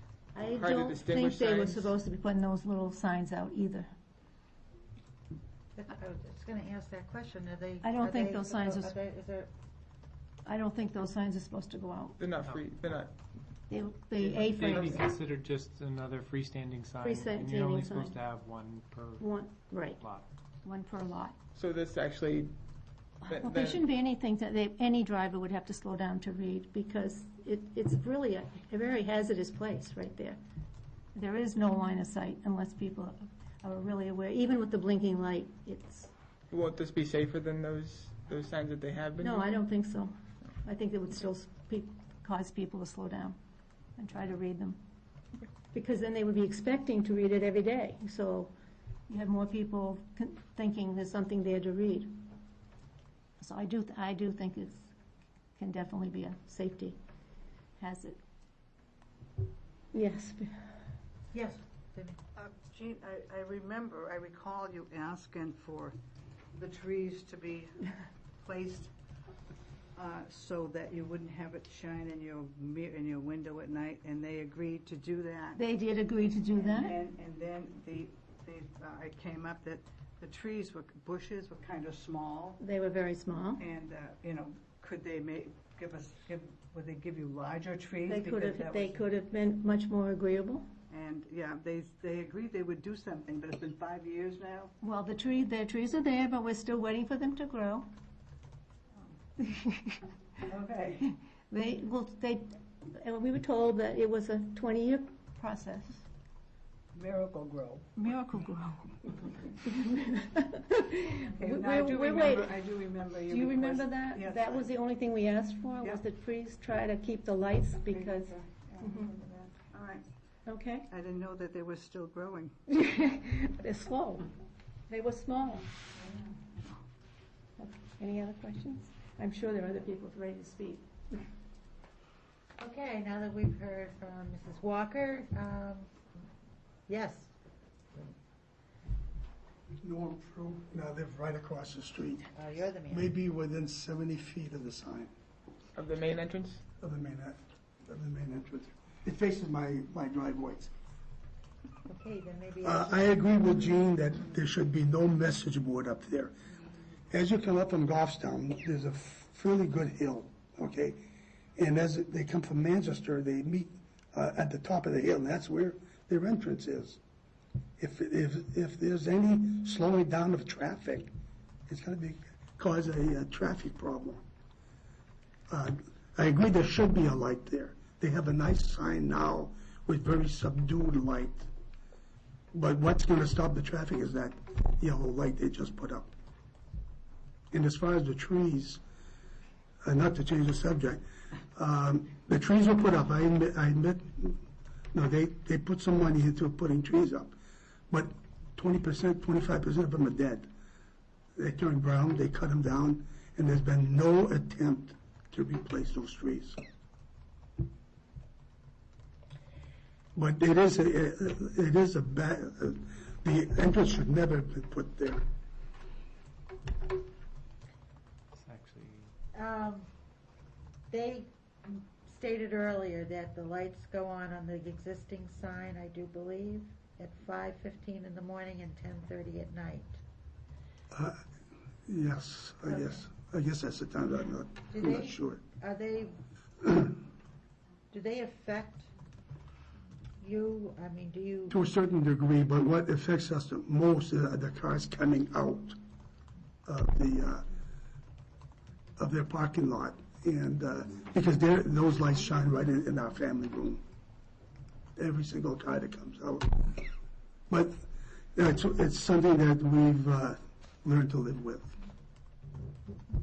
I Hard to don't distinguish think they were signs. supposed to be putting those little signs out either. That- I was just going to ask that question, are they? I don't are think they- those signs are is- they- Is there, I don't think those signs are supposed to go out. they're not free, they're not, They, they They'd be A-frames, considered just another freestanding sign. And you're Freestanding only sign. supposed to have one per one, right, lot. one per lot. so this actually. th- Well, there then- shouldn't be anything that they, any driver would have to slow down to read, because it, it's really a, a very hazardous place right there. There is no line of sight unless people are really aware, even with the blinking light, it's, Won't this be safer than those, those signs that they have been? no, using? I don't think so. I think it would still s- pe- cause people to slow down and try to read them. Because then they would be expecting to read it every day, so you have more people con- thinking there's something there to read. So I do, th- I do think it's, can definitely be a safety hazard. Yes, b- yes, Uh, Jean, I, I remember, I recall you asking for the trees to be placed uh, so that you wouldn't have it shine in your mirror, in your window at night, and they agreed to do that. they did agree to do that. And, and then the, the, uh, it came up that the trees were, bushes were kind of small, They were very small. and, uh, you know, could they make, give us, give, would they give you larger trees? They could Because that have, they was- could have been much more agreeable. And, yeah, they, they agreed they would do something, but it's been five years now. Well, the tree, the trees are there, but we're still waiting for them to grow. Okay. They, well, they, and we were told that it was a twenty-year process. Miracle Grow. Miracle grow. Okay, now I We're, do we're remember- waiting. I do remember you. Do you remember request- that? Yes. That was the only thing we asked for, Yeah. was that trees try to keep the lights because, Yeah, I Mhm. remember that. All right, okay? I didn't know that they were still growing. They're slow. They were small. Okay, Any other questions? I'm sure there are other people ready to speak. okay, now that we've heard from Mrs. Walker, um, yes, Norm Prue, now they're right across the street, uh, you're the man. maybe within seventy feet of the sign, Of the main entrance? of the main, en- of the main entrance. It faces my, my driveways. Okay, then maybe, Uh, I agree with Gene that there should be no message board up there. As you come up from Goffstown, there's a fairly good hill, okay? And as they come from Manchester, they meet uh, at the top of the hill, and that's where their entrance is. If, if, if there's any slowing down of traffic, it's gonna be, cause a, uh traffic problem. Uh, I agree there should be a light there. They have a nice sign now with very subdued light. But what's gonna stop the traffic is that yellow light they just put up. And as far as the trees, uh, not to change the subject, um, the trees were put up, I admit, I admit, no, they, they put some money into putting trees up. But twenty percent, twenty-five percent of them are dead. They turn brown, they cut them down, and there's been no attempt to replace those trees. But it is, a- it is a bad, the entrance should never have been put there. It's actually um, they stated earlier that the lights go on on the existing sign, I do believe, at five fifteen in the morning and ten thirty at night. Uh, Yes, I guess, I guess that's the time, I'm not, Do I'm they- not sure. Are they, do they affect you? I mean, do you? To a certain degree, but what affects us the most are the cars coming out of the, uh, of their parking lot. And, uh, because they're, those lights shine right in, in our family room. Every single car that comes out. But it's, it's something that we've, uh, learned to live with.